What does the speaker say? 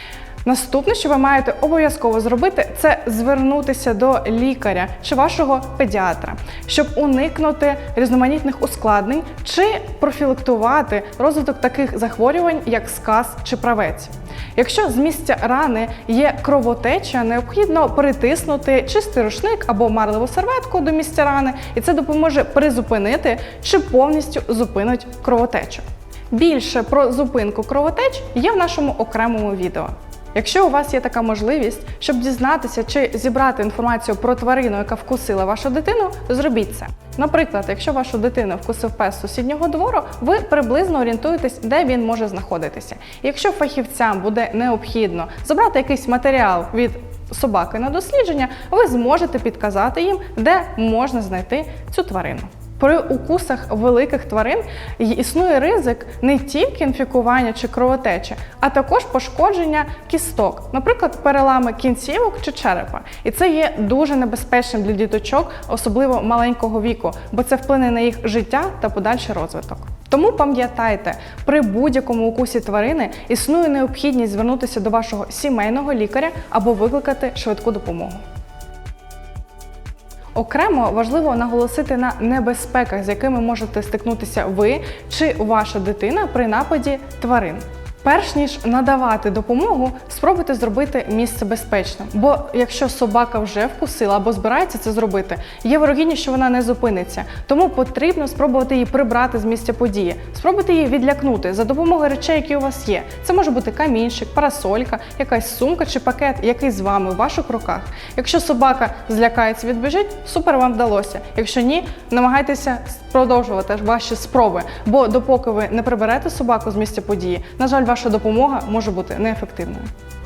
Наступне, що ви маєте обов'язково зробити, це звернутися до лікаря чи вашого педіатра, щоб уникнути різноманітних ускладнень чи профілактувати розвиток таких захворювань, як сказ чи правець. Якщо з місця рани є кровотеча, необхідно притиснути чистий рушник або марливу серветку до місця рани, і це допоможе призупинити чи повністю зупинить кровотечу. Більше про зупинку кровотеч є в нашому окремому відео. Якщо у вас є така можливість, щоб дізнатися чи зібрати інформацію про тварину, яка вкусила вашу дитину, зробіть це. Наприклад, якщо вашу дитину вкусив пес сусіднього двору, ви приблизно орієнтуєтесь, де він може знаходитися. Якщо фахівцям буде необхідно забрати якийсь матеріал від собаки на дослідження, ви зможете підказати їм, де можна знайти цю тварину. При укусах великих тварин існує ризик не тільки інфікування чи кровотечі, а також пошкодження кісток, наприклад, перелами кінцівок чи черепа. І це є дуже небезпечним для діточок, особливо маленького віку, бо це вплине на їх життя та подальший розвиток. Тому пам'ятайте, при будь-якому укусі тварини існує необхідність звернутися до вашого сімейного лікаря або викликати швидку допомогу. Окремо важливо наголосити на небезпеках, з якими можете стикнутися ви чи ваша дитина при нападі тварин. Перш ніж надавати допомогу, спробуйте зробити місце безпечним. Бо якщо собака вже вкусила або збирається це зробити, є вирогідність, що вона не зупиниться. Тому потрібно спробувати її прибрати з місця події. Спробуйте її відлякнути за допомогою речей, які у вас є. Це може бути камінчик, парасолька, якась сумка чи пакет, який з вами в ваших руках. Якщо собака злякається, відбіжить, супер вам вдалося. Якщо ні, намагайтеся продовжувати ваші спроби, бо допоки ви не приберете собаку з місця події, на жаль, ваша допомога може бути неефективною.